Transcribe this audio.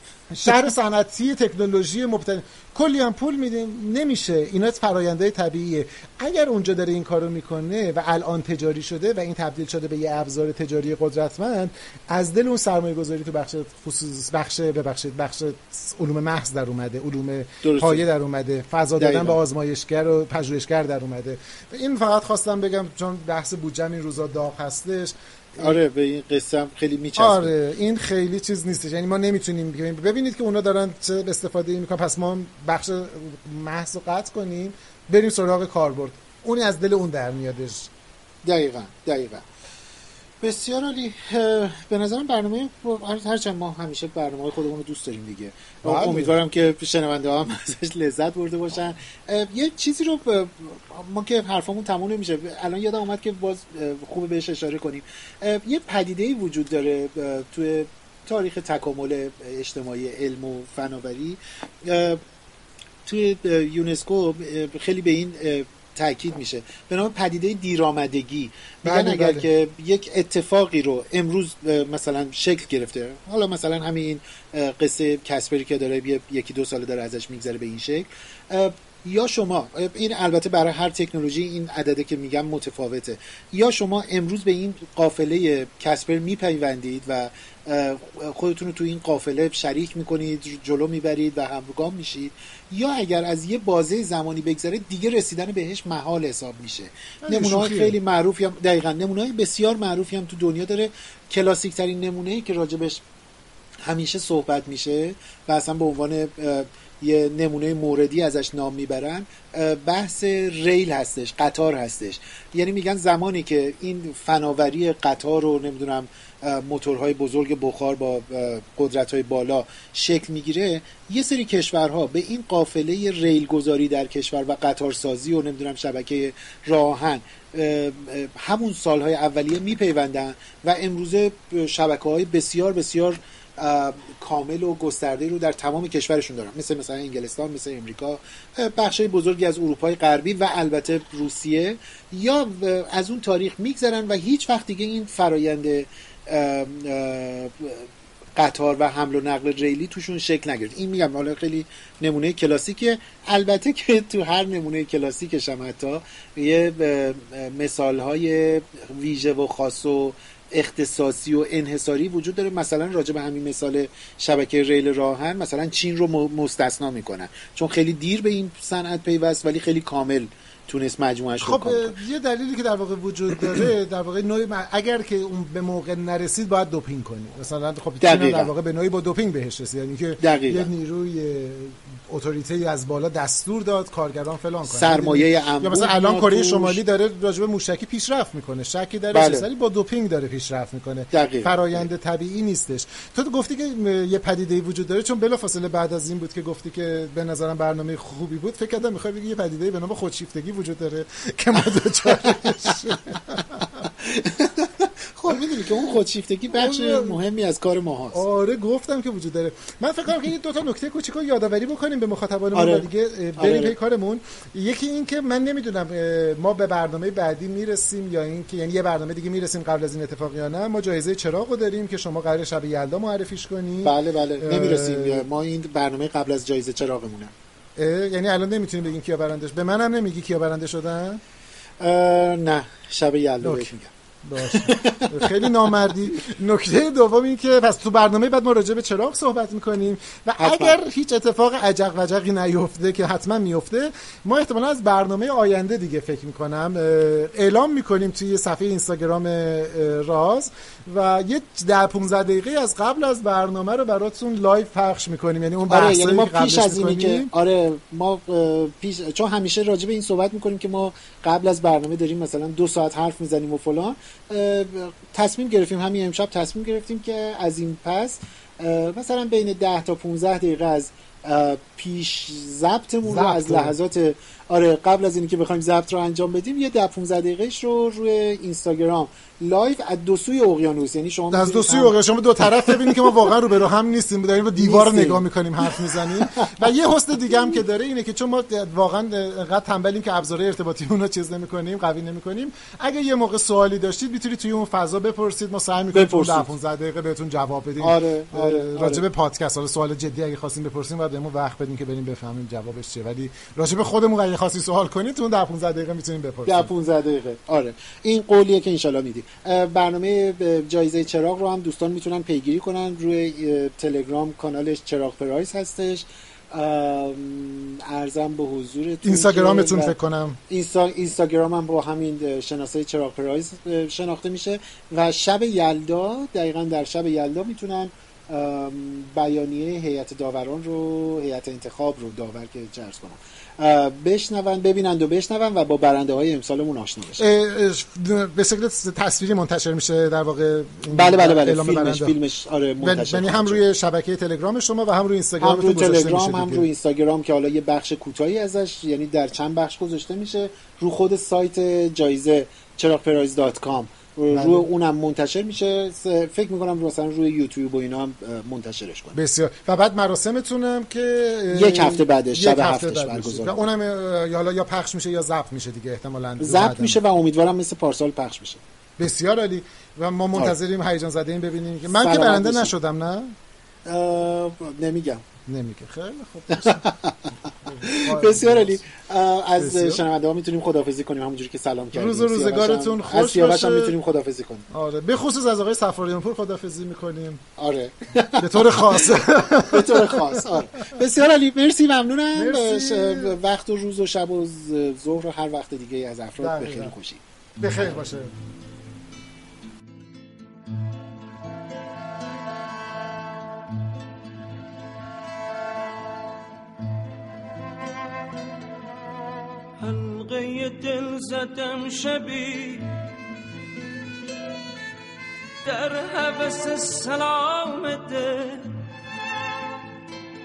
شهر صنعتی تکنولوژی مبتنی کلی هم پول میدیم نمیشه. اینا فراینده طبیعیه. اگر اونجا داره این کارو می‌کنه و الان تجاری شده و این تبدیل شده به یه ابزار تجاری قدرتمند از دل اون سرمایه گذاری تو بخش خصوص بخش ببخشید بخش علوم محض در اومده علوم پایه در اومده. فضا دادن به آزمایشگر و پژوهشگر در اومده. این فقط خواستم بگم چون بحث بودجه این روزا داغ هستش. آره به این قصه خیلی میچسبه. آره این خیلی چیز نیستش. یعنی ما نمی‌تونیم ببینید که اونا دارن چه استفاده می‌کنن. پس ما بخش محض قطع کنیم بریم سراغ کاربرد. اونی از دل اون در میادش. دقیقا دقیقا. بسیار عالی. به نظرم برنامه هرچند ما همیشه برنامه خودمون رو دوست داریم دیگه. بله. امیدوارم که شنونده ها هم ازش لذت برده باشن. یه چیزی رو ما که حرفمون تموم نمیشه. الان یادم اومد که باز خوبه بهش اشاره کنیم. یه پدیده ای وجود داره توی تاریخ تکامل اجتماعی علم و فناوری. توی یونسکو خیلی به این تاکید میشه به نام پدیده دیرآمدگی میگن بله اگر بله. که یک اتفاقی رو امروز مثلا شکل گرفته حالا مثلا همین قصه کسپری که داره یکی دو ساله داره ازش میگذره به این شکل یا شما این البته برای هر تکنولوژی این عدده که میگم متفاوته. یا شما امروز به این قافله کسپر میپیوندید و خودتون رو تو این قافله شریک می‌کنید جلو می‌برید و همگام میشید یا اگر از یه بازه زمانی بگذره دیگه رسیدن بهش محال حساب میشه. نمونه های خیلی معروفی هم دقیقا نمونه های بسیار معروفی هم تو دنیا داره. کلاسیک ترین نمونه ای که راجبش همیشه صحبت میشه و اصلا به عنوان یه نمونه موردی ازش نام می‌برن بحث ریل هستش قطار هستش. یعنی میگن زمانی که این فناوری قطار رو نمی‌دونم موتورهای بزرگ بخار با قدرت بالا شکل می‌گیره یه سری کشورها به این قافله ریل گذاری در کشور و قطارسازی و نمی‌دونم شبکه راهن همون سالهای اولیه میپیوندن و امروزه شبکه های بسیار بسیار کامل و گسترده رو در تمام کشورشون دارن. مثل مثلا انگلستان مثل امریکا. بخش بزرگی از اروپای غربی و البته روسیه. یا از اون تاریخ میگذرن و هیچ وقت دیگه این فرایند قطار و حمل و نقل ریلی توشون شکل نگرفت. این میگم حالا خیلی نمونه کلاسیکه البته که تو هر نمونه کلاسیکش هم حتی یه مثال های ویژه و خاص و اختصاصی و انحصاری وجود داره. مثلا راجع به همین مثال شبکه ریل راهن مثلا چین رو مستثنا می‌کنن. چون خیلی دیر به این صنعت پیوست ولی خیلی کامل تونست مجموعش خب یه دلیلی که در واقع وجود داره در واقع نوعی اگر که اون به موقع نرسید باید دوپینگ کنی. مثلا خب چین در واقع به نوعی با دوپینگ بهش رسید. یعنی که یه نیروی اتوریته از بالا دستور داد کارگران فلان کنن. سرمایه یا مثلا الان کره شمالی داره راجب موشکی پیشرفت می‌کنه. شکی در بله. ولی با دوپینگ داره پیشرفت می‌کنه. فرایند طبیعی نیستش. تو گفتی که یه پدیده وجود داره چون بلافاصله بعد از این بود که گفتی که به نظرم برنامه خوبی بود. فکر کردم می‌خوای بگی یه پدیده به نام خودشیفتگی وجود داره که ما خب می‌دونی که اون خودشیفتگی بخش. مهمی از کار ما هست آره گفتم که وجود داره. من فکر کنم که این دو تا نکته کوچیکو یادآوری بکنیم به مخاطبانمون آره. دیگه بریم آره. پی کارمون. یکی این که من نمی‌دونم ما به برنامه بعدی می‌رسیم یا این که یعنی یه برنامه دیگه می‌رسیم قبل از این اتفاق یا نه. ما جایزه چراغ داریم که شما قرار شب یلدا معرفیش کنی. بله بله. نمی‌رسیم. ما این برنامه قبل از جایزه چراغمونه. یعنی الان نمی‌تونیم بگیم کیا برنده به منم نمیگی کیا برنده شدن؟ نه شب یلدا میگم. باشه. خیلی نامردی. نکته دوم این که پس تو برنامه بعد ما راجع به چراغ صحبت می‌کنیم و اگر هیچ اتفاق عجق وجقی نیفته که حتما میفته ما احتمالا از برنامه آینده دیگه فکر می‌کنم. اعلام می‌کنیم توی صفحه اینستاگرام راز. و یه ده 15 دقیقه از قبل از برنامه رو براتون لایو پخش می‌کنیم. یعنی اون آره یعنی ما پیش از اینی که آره ما پیش چون همیشه راجع به این صحبت می‌کنیم که ما قبل از برنامه داریم مثلا دو ساعت حرف می‌زنیم و فلان. تصمیم گرفتیم همین امشب تصمیم گرفتیم که از این پس مثلا بین 10 تا 15 دقیقه از پیش ضبطمون رو از لحظات آره قبل از اینکه بخوایم ضبط رو انجام بدیم یه 10 15 دقیقهش رو روی اینستاگرام لایو از دو سوی اقیانوس. یعنی شما از دو سوی اقیانوس. شما دو طرف ببینید که ما واقعا رو به رو هم نیستیم. داریم با دیوار رو نگاه می‌کنیم حرف می‌زنیم. و یه هست دیگه هم که داره اینه که چون ما واقعا انقدر تنبلیم که ابزار ارتباطی اون رو چیز نمی‌کنیم قوی نمی‌کنیم. اگه یه موقع سوالی داشتید می‌تونید توی اون فضا بپرسید. ما سعی می‌کنیم 10 15 دقیقه بهتون جواب بدیم. آره, آره, راجع به آره. پادکست. سوال جدی اگه خواستین بپرسیم بعد بهمون وقت بدین که بریم بفهمیم جوابش چیه. ولی راجع به خودمون اگه خاصی سوال کنید تو 10 15 دقیقه می‌تونیم بپرسیم. 10 15 دقیقه. آره. این قولیه که انشالله میدیم برنامه جایزه چراغ رو هم دوستان می‌تونن پیگیری کنن روی تلگرام کانالش چراغ پرایس هستش. ارزم به حضور اینستاگرامتون فکر کنم. اینستا... اینستاگرام هم با همین شناسه چراغ پرایز شناخته میشه و شب یلدا دقیقا در شب یلدا می‌تونن بیانیه هیئت داوران رو هیئت انتخاب رو داور که جرس کنم. بشنون ببینند و بشنون و با برنده های امسالمون آشنا بشن. به شکل تصویری منتشر میشه در واقع بله بله بله. فیلمش فیلمش آره منتشر یعنی هم روی شبکه تلگرام شما و هم روی اینستاگرام هم روی تلگرام هم روی اینستاگرام که حالا یه بخش کوتاهی ازش یعنی در چند بخش گذاشته میشه رو خود سایت جایزه چراغپرایز.com بله. روی اونم منتشر میشه. فکر می‌کنم مثلا روی یوتیوب و اینا هم منتشرش کنم بسیار. و بعد مراسمتونم که یک هفته بعدش شب هفتش برگزار. و اونم یا یا پخش میشه یا ضبط میشه دیگه احتمالاً ضبط میشه و امیدوارم مثل پارسال پخش بشه بسیار عالی. و ما منتظریم هیجان زده این ببینیم که من که برنده نشدم نه؟ نمیگم. نمیگه. خیلی خوب. بسیار علی از شنونده ها می‌تونیم خدافزی کنیم. همونجوری که سلام کردیم. روز روزگارتون خوش باشه. هم می‌تونیم خدافزی کنیم. آره. به خصوص از آقای سفاریان پور خدافزی می‌کنیم. آره. به طور خاص. به طور خاص آره. بسیار علی مرسی ممنونم. وقت و روز و شب و ظهر و هر وقت دیگه از افراد بخیر خوشی. بخیر باشه. حلقه دل زدم شبی. در حوث سلام